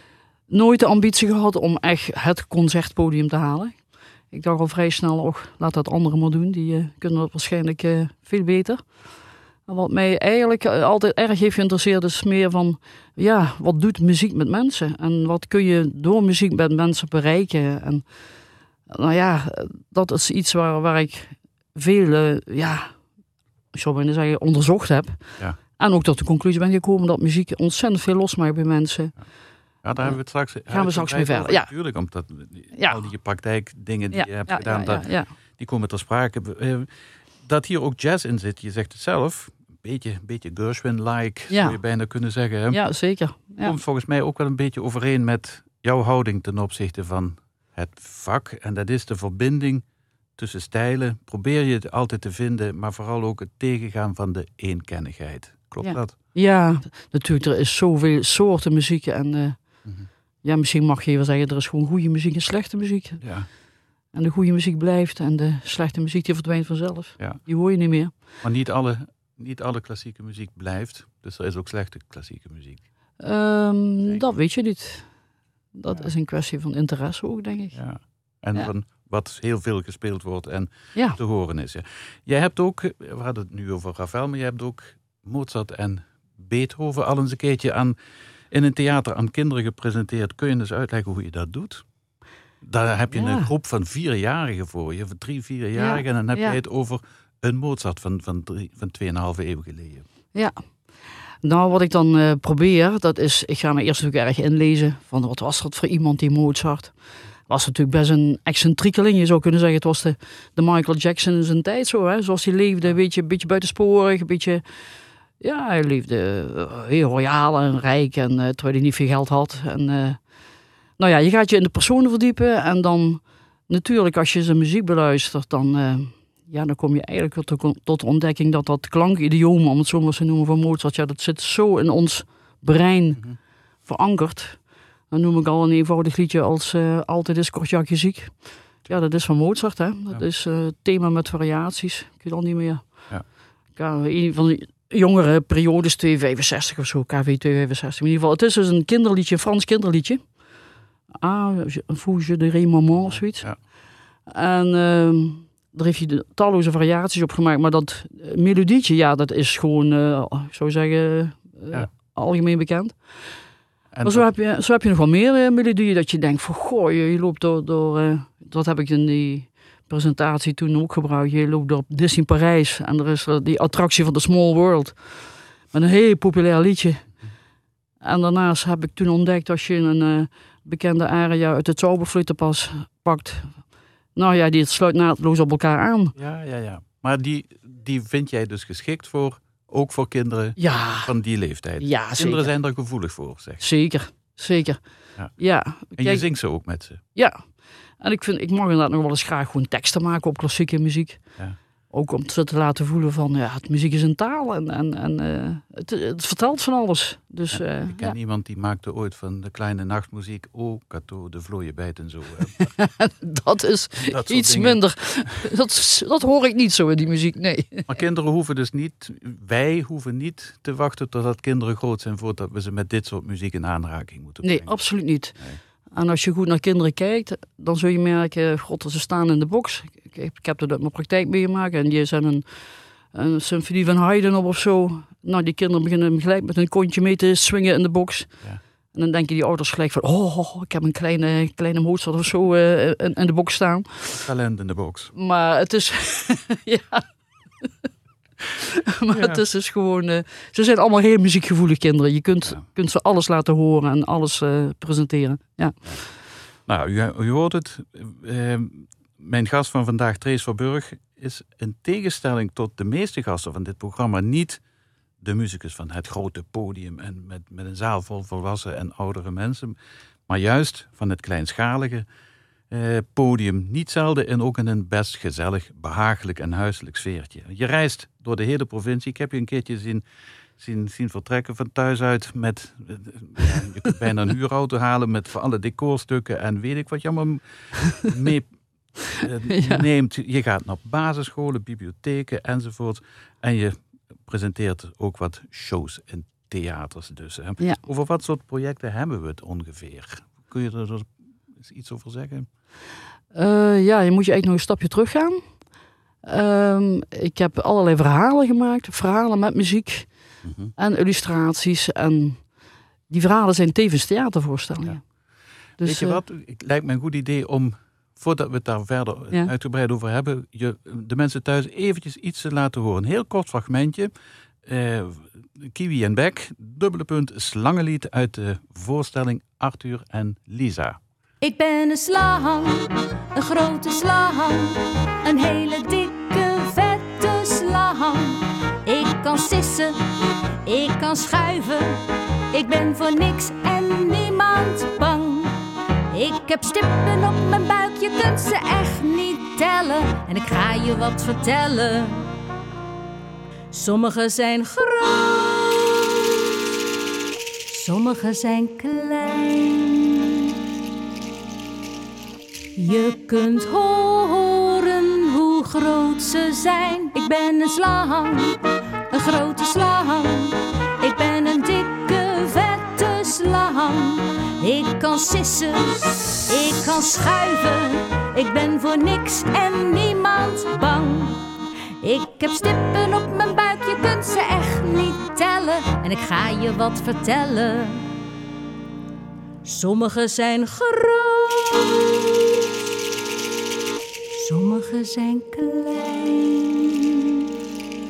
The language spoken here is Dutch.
nooit de ambitie gehad om echt het concertpodium te halen. Ik dacht al vrij snel, och, laat dat anderen maar doen. Die uh, kunnen dat waarschijnlijk uh, veel beter. En wat mij eigenlijk uh, altijd erg heeft geïnteresseerd is meer van... Ja, wat doet muziek met mensen? En wat kun je door muziek met mensen bereiken? En nou ja, dat is iets waar, waar ik veel, ja, ik zou bijna zeggen, onderzocht heb. Ja. En ook tot de conclusie ben gekomen dat muziek ontzettend veel losmaakt bij mensen. Ja. Ja, daar hebben we het straks. Gaan we straks weer verder. Ja. Natuurlijk, omdat ja. al die praktijkdingen die je hebt gedaan, dat, die komen ter sprake. Eh, dat hier ook jazz in zit, je zegt het zelf. Een beetje, beetje Gershwin-like, zou je bijna kunnen zeggen. Hè? Ja, zeker. Komt volgens mij ook wel een beetje overeen met jouw houding ten opzichte van het vak. En dat is de verbinding tussen stijlen. Probeer je het altijd te vinden, maar vooral ook het tegengaan van de eenkennigheid. Klopt dat? Ja, natuurlijk. Er is zoveel soorten muziek en... Uh, ja, misschien mag je wel zeggen, er is gewoon goede muziek en slechte muziek. Ja. En de goede muziek blijft en de slechte muziek die verdwijnt vanzelf. Ja. Die hoor je niet meer. Maar niet alle, niet alle klassieke muziek blijft. Dus er is ook slechte klassieke muziek. Um, dat weet je niet. Dat is een kwestie van interesse ook, denk ik. Ja. En van wat heel veel gespeeld wordt en te horen is. Jij hebt ook, we hadden het nu over Ravel, maar je hebt ook Mozart en Beethoven al eens een keertje aan in een theater aan kinderen gepresenteerd. Kun je eens uitleggen hoe je dat doet? Daar heb je een groep van vierjarigen voor je, van drie, vierjarigen. En dan heb je het over een Mozart van, van, drie, van 2,5 eeuw geleden. Ja. Nou, wat ik dan uh, probeer, dat is, ik ga me eerst natuurlijk erg inlezen van wat was dat voor iemand die Mozart. Was natuurlijk best een excentriekeling, je zou kunnen zeggen. Het was de, de Michael Jackson in zijn tijd zo, hè? zoals hij leefde, een beetje, een beetje buitensporig, een beetje ja, hij leefde eh, heel royaal en rijk en uh, terwijl hij niet veel geld had. En, uh, nou ja, je gaat je in de personen verdiepen en dan natuurlijk als je zijn muziek beluistert, dan, ja, dan kom je eigenlijk tot, tot de ontdekking dat dat klankidioom, om het zo maar te noemen, van Mozart, ja, dat zit zo in ons brein mhm. verankerd. Dan noem ik al een eenvoudig liedje als Altijd is Kortjakje ziek. Ja, dat is van Mozart, hè. Dat ja. is thema met variaties. Ik weet al niet meer. Ja. een van jongere periodes, 265 of zo, KV 265. In ieder geval, het is dus een kinderliedje, een Frans kinderliedje. Ah, een Fouge de Ré of zoiets. Ja. En uh, daar heeft hij talloze variaties op gemaakt. Maar dat uh, melodietje, ja, dat is gewoon, uh, ik zou zeggen, uh, algemeen bekend. En maar zo, heb je, zo heb je nog wel meer melodieën dat je denkt van, goh, je, je loopt door, door dat heb ik in die presentatie toen ook gebruikt. Je loopt door Disney Parijs en er is die attractie van de Small World. Met een heel populair liedje. En daarnaast heb ik toen ontdekt als je een uh, bekende aria uit het Zauberflötepas pakt. Nou ja, die sluit naadloos op elkaar aan. Ja, ja, ja. Maar die, die vind jij dus geschikt voor, ook voor kinderen Ja, van die leeftijd. ja Kinderen zeker. zijn er gevoelig voor, zeg. Zeker, zeker. Ja. Ja, En je zingt ze ook met ze. ja. En ik, vind, ik mag inderdaad nog wel eens graag gewoon teksten maken op klassieke muziek. Ja. Ook om ze te laten voelen van, ja, het muziek is een taal en, en, en eh, het, het vertelt van alles. Dus eh, Ik ken ja, iemand die maakte ooit van de kleine nachtmuziek. Oh, Cato, de vlooien bijt en zo. dat is Dat iets dingen. minder. Dat, dat hoor ik niet zo in die muziek, nee. Maar kinderen hoeven dus niet, wij hoeven niet te wachten totdat kinderen groot zijn voordat we ze met dit soort muziek in aanraking moeten Nee, brengen. absoluut niet. Nee. En als je goed naar kinderen kijkt, dan zul je merken, god, ze staan in de box. Ik, ik heb dat uit mijn praktijk meegemaakt en die zijn een, een symfonie van Haydn op of zo. Nou, die kinderen beginnen gelijk met een kontje mee te swingen in de box. Ja. En dan denken die ouders gelijk van, oh, oh, ik heb een kleine, kleine Mozart of zo eh, in, in de box staan. Talent in de box. Maar het is, ja... maar Ja. het is dus gewoon... eh, ze zijn allemaal heel muziekgevoelig kinderen. Je kunt, Ja. kunt ze alles laten horen en alles eh, presenteren. Ja. Nou, u, u hoort het. Eh, mijn gast van vandaag, Trace Verburg, is in tegenstelling tot de meeste gasten van dit programma niet de muzikus van het grote podium en met, met een zaal vol volwassen en oudere mensen, maar juist van het kleinschalige eh, podium. Niet zelden en ook in een best gezellig, behagelijk en huiselijk sfeertje. Je reist door de hele provincie. Ik heb je een keertje zien, zien, zien vertrekken van thuis uit met... eh, ja, je kunt bijna een huurauto halen met alle decorstukken en weet ik wat je allemaal mee eh, Ja. neemt. Je gaat naar basisscholen, bibliotheken enzovoort. En je presenteert ook wat shows in theaters dus. Hè. Ja. Over wat soort projecten hebben we het ongeveer? Kun je er eens iets over zeggen? Eh, ja, je moet je eigenlijk nog een stapje terug gaan. Ehm, ik heb allerlei verhalen gemaakt. Verhalen met muziek Mhm. en illustraties. En die verhalen zijn tevens theatervoorstellingen. Ja. Dus, Weet je eh, wat? Het lijkt me een goed idee om, voordat we het daar verder Ja. uitgebreid over hebben, je, de mensen thuis eventjes iets te laten horen. Een heel kort fragmentje. Eh, Kiwi en Beck, dubbele punt, slangenlied uit de voorstelling Arthur en Lisa. Ik ben een slang, een grote slang, een hele dikke vette slang. Ik kan sissen, ik kan schuiven, ik ben voor niks en niemand bang. Ik heb stippen op mijn buik, je kunt ze echt niet tellen. En ik ga je wat vertellen. Sommige zijn groot, sommige zijn klein. Je kunt horen hoe groot ze zijn. Ik ben een slang, een grote slang. Ik ben een dikke, vette slang. Ik kan sissen, ik kan schuiven. Ik ben voor niks en niemand bang. Ik heb stippen op mijn buik, je kunt ze echt niet tellen. En ik ga je wat vertellen. Sommige zijn groot, sommige zijn klein.